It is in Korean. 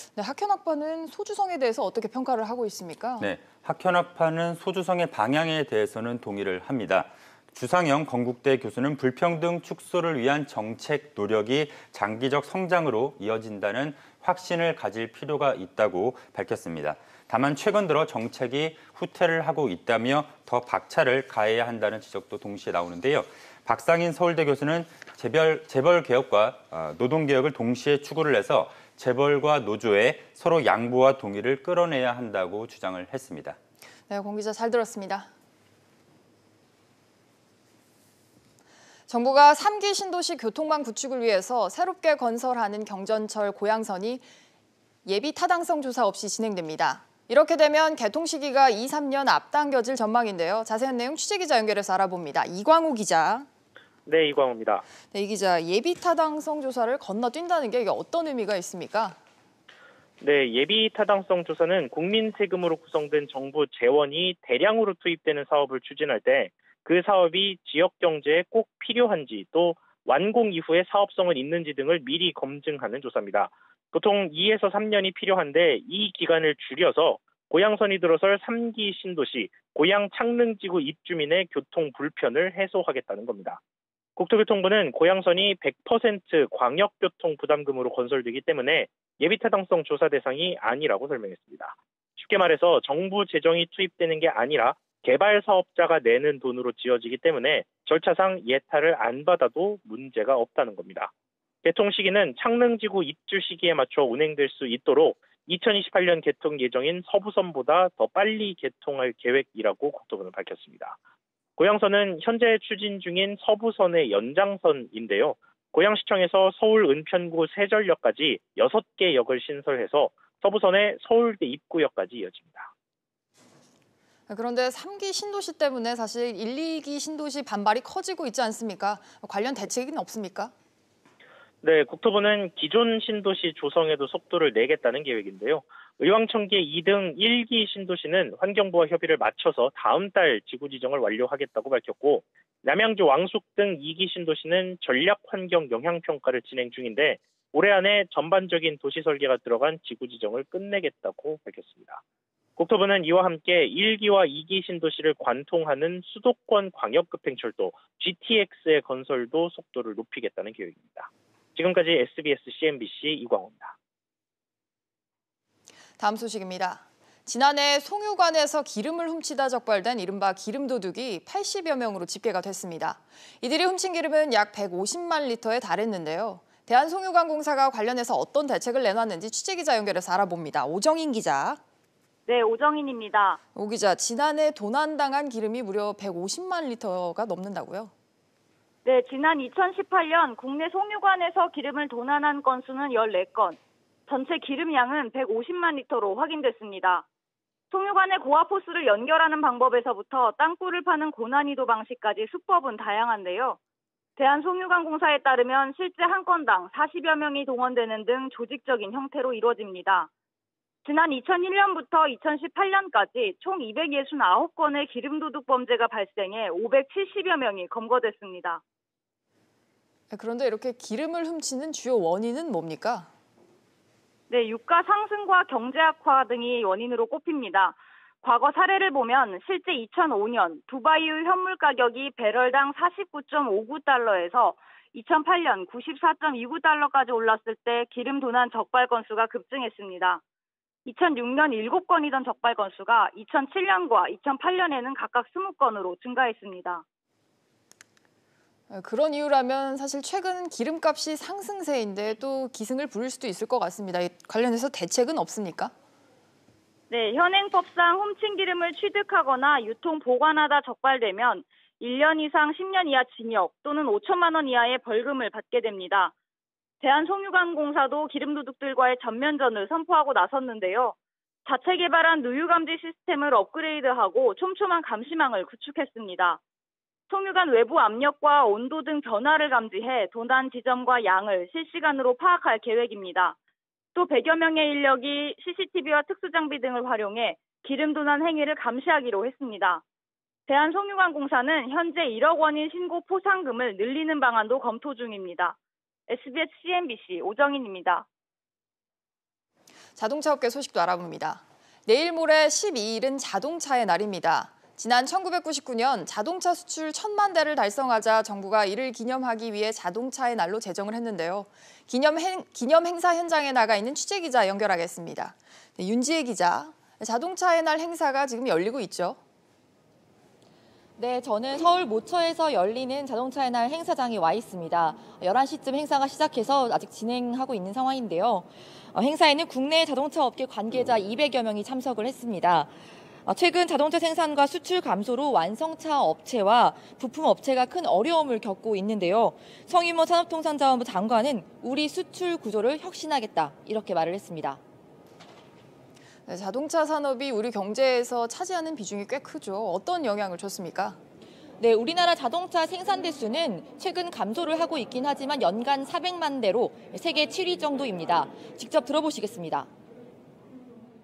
네, 학현학파는 소주성에 대해서 어떻게 평가를 하고 있습니까? 네, 학현학파는 소주성의 방향에 대해서는 동의를 합니다. 주상영 건국대 교수는 불평등 축소를 위한 정책 노력이 장기적 성장으로 이어진다는 확신을 가질 필요가 있다고 밝혔습니다. 다만 최근 들어 정책이 후퇴를 하고 있다며 더 박차를 가해야 한다는 지적도 동시에 나오는데요. 박상인 서울대 교수는 재벌, 재벌 개혁과 어, 노동 개혁을 동시에 추구를 해서 재벌과 노조의 서로 양보와 동의를 끌어내야 한다고 주장을 했습니다. 네, 공 기자 잘 들었습니다. 정부가 3기 신도시 교통망 구축을 위해서 새롭게 건설하는 경전철 고양선이 예비 타당성 조사 없이 진행됩니다. 이렇게 되면 개통 시기가 2, 3년 앞당겨질 전망인데요. 자세한 내용 취재기자 연결해서 알아봅니다. 이광우 기자. 네, 이광우입니다. 네, 이 기자, 예비 타당성 조사를 건너뛴다는 게 이게 어떤 의미가 있습니까? 네, 예비 타당성 조사는 국민 세금으로 구성된 정부 재원이 대량으로 투입되는 사업을 추진할 때 그 사업이 지역 경제에 꼭 필요한지 또 완공 이후에 사업성은 있는지 등을 미리 검증하는 조사입니다. 보통 2에서 3년이 필요한데 이 기간을 줄여서 고양선이 들어설 3기 신도시 고양 창릉지구 입주민의 교통 불편을 해소하겠다는 겁니다. 국토교통부는 고양선이 100% 광역교통 부담금으로 건설되기 때문에 예비타당성 조사 대상이 아니라고 설명했습니다. 쉽게 말해서 정부 재정이 투입되는 게 아니라 개발 사업자가 내는 돈으로 지어지기 때문에 절차상 예타를 안 받아도 문제가 없다는 겁니다. 개통 시기는 창릉지구 입주 시기에 맞춰 운행될 수 있도록 2028년 개통 예정인 서부선보다 더 빨리 개통할 계획이라고 국토부는 밝혔습니다. 고양선은 현재 추진 중인 서부선의 연장선인데요. 고양시청에서 서울 은평구 세전역까지 6개 역을 신설해서 서부선의 서울대 입구역까지 이어집니다. 그런데 3기 신도시 때문에 사실 1, 2기 신도시 반발이 커지고 있지 않습니까? 관련 대책은 없습니까? 네, 국토부는 기존 신도시 조성에도 속도를 내겠다는 계획인데요. 의왕청계 2등 1기 신도시는 환경부와 협의를 맞춰서 다음 달 지구 지정을 완료하겠다고 밝혔고 남양주 왕숙 등 2기 신도시는 전략 환경 영향 평가를 진행 중인데 올해 안에 전반적인 도시 설계가 들어간 지구 지정을 끝내겠다고 밝혔습니다. 국토부는 이와 함께 1기와 2기 신도시를 관통하는 수도권 광역급행철도 GTX의 건설도 속도를 높이겠다는 계획입니다. 지금까지 SBS CNBC 이광호입니다. 다음 소식입니다. 지난해 송유관에서 기름을 훔치다 적발된 이른바 기름도둑이 80여 명으로 집계가 됐습니다. 이들이 훔친 기름은 약 150만 리터에 달했는데요. 대한송유관공사가 관련해서 어떤 대책을 내놨는지 취재기자 연결해서 알아봅니다. 오정인 기자. 네, 오정인입니다. 오 기자, 지난해 도난당한 기름이 무려 150만 리터가 넘는다고요? 네, 지난 2018년 국내 송유관에서 기름을 도난한 건수는 14건, 전체 기름량은 150만 리터로 확인됐습니다. 송유관의 고압 호스를 연결하는 방법에서부터 땅굴을 파는 고난이도 방식까지 수법은 다양한데요. 대한송유관공사에 따르면 실제 한 건당 40여 명이 동원되는 등 조직적인 형태로 이루어집니다. 지난 2001년부터 2018년까지 총 269건의 기름도둑 범죄가 발생해 570여 명이 검거됐습니다. 그런데 이렇게 기름을 훔치는 주요 원인은 뭡니까? 네, 유가 상승과 경제 악화 등이 원인으로 꼽힙니다. 과거 사례를 보면 실제 2005년 두바이유 현물 가격이 배럴당 49.59달러에서 2008년 94.29달러까지 올랐을 때 기름 도난 적발 건수가 급증했습니다. 2006년 7건이던 적발 건수가 2007년과 2008년에는 각각 20건으로 증가했습니다. 아, 그런 이유라면 사실 최근 기름값이 상승세인데 또 기승을 부릴 수도 있을 것 같습니다. 관련해서 대책은 없습니까? 네, 현행법상 훔친 기름을 취득하거나 유통 보관하다 적발되면 1년 이상 10년 이하 징역 또는 5천만 원 이하의 벌금을 받게 됩니다. 대한송유관공사도 기름도둑들과의 전면전을 선포하고 나섰는데요. 자체 개발한 누유 감지 시스템을 업그레이드하고 촘촘한 감시망을 구축했습니다. 송유관 외부 압력과 온도 등 변화를 감지해 도난 지점과 양을 실시간으로 파악할 계획입니다. 또 100여 명의 인력이 CCTV와 특수장비 등을 활용해 기름 도난 행위를 감시하기로 했습니다. 대한송유관공사는 현재 1억 원인 신고 포상금을 늘리는 방안도 검토 중입니다. SBS CNBC 오정인입니다. 자동차 업계 소식도 알아봅니다. 내일 모레 12일은 자동차의 날입니다. 지난 1999년 자동차 수출 천만 대를 달성하자 정부가 이를 기념하기 위해 자동차의 날로 제정을 했는데요. 기념, 행, 기념 행사 현장에 나가 있는 취재기자 연결하겠습니다. 네, 윤지혜 기자, 자동차의 날 행사가 지금 열리고 있죠. 네, 저는 서울 모처에서 열리는 자동차의 날 행사장에 와 있습니다. 11시쯤 행사가 시작해서 아직 진행하고 있는 상황인데요. 어, 행사에는 국내 자동차 업계 관계자 200여 명이 참석을 했습니다. 아, 최근 자동차 생산과 수출 감소로 완성차 업체와 부품 업체가 큰 어려움을 겪고 있는데요. 성인모 산업통상자원부 장관은 우리 수출 구조를 혁신하겠다 이렇게 말을 했습니다. 네, 자동차 산업이 우리 경제에서 차지하는 비중이 꽤 크죠. 어떤 영향을 줬습니까? 네, 우리나라 자동차 생산 대수는 최근 감소를 하고 있긴 하지만 연간 400만 대로 세계 7위 정도입니다. 직접 들어보시겠습니다.